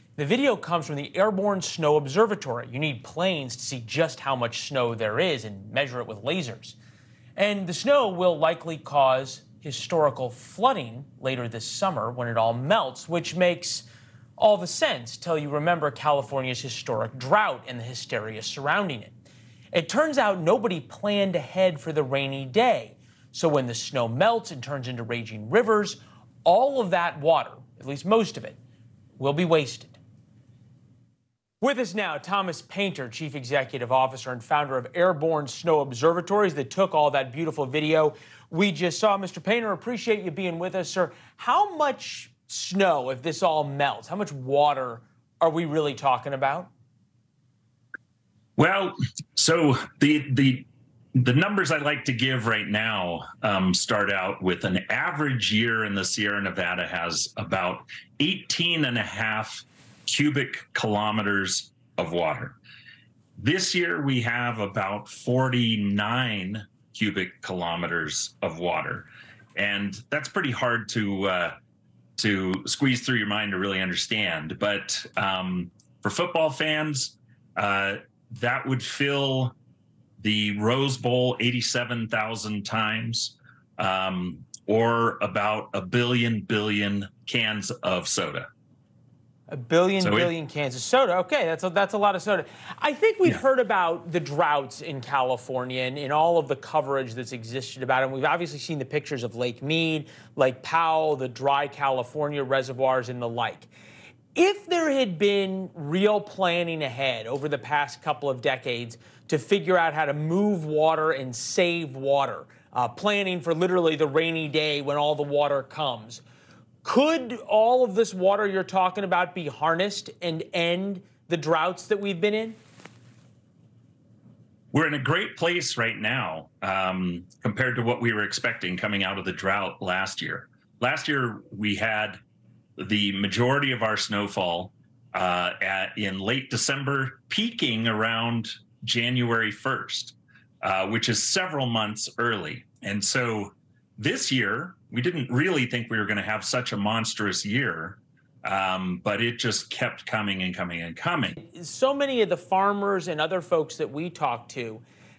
The video comes from the Airborne Snow Observatory. You need planes to see just how much snow there is and measure it with lasers. And the snow will likely cause historical flooding later this summer when it all melts, which makes all the sense till you remember California's historic drought and the hysteria surrounding it. It turns out nobody planned ahead for the rainy day. So when the snow melts and turns into raging rivers, all of that water, at least most of it, will be wasted. With us now, Thomas Painter, Chief Executive Officer and founder of Airborne Snow Observatories that took all that beautiful video we just saw. Mr. Painter, appreciate you being with us, sir. How much snow, if this all melts, how much water are we really talking about? Well, so the the the numbers I like to give right now um, start out with an average year in the Sierra Nevada has about 18 and a half cubic kilometers of water. This year we have about 49 cubic kilometers of water. And that's pretty hard to uh, to squeeze through your mind to really understand. But um, for football fans, uh, that would fill the Rose Bowl 87,000 times, um, or about a billion billion cans of soda. A billion so billion it, cans of soda. Okay, that's a, that's a lot of soda. I think we've yeah. heard about the droughts in California and in all of the coverage that's existed about it. And we've obviously seen the pictures of Lake Mead, Lake Powell, the dry California reservoirs, and the like. If there had been real planning ahead over the past couple of decades to figure out how to move water and save water, uh, planning for literally the rainy day when all the water comes, could all of this water you're talking about be harnessed and end the droughts that we've been in? We're in a great place right now um, compared to what we were expecting coming out of the drought last year. Last year, we had the majority of our snowfall uh, at, in late December, peaking around January 1st, uh, which is several months early. And so this year, we didn't really think we were going to have such a monstrous year. Um, but it just kept coming and coming and coming. So many of the farmers and other folks that we talked to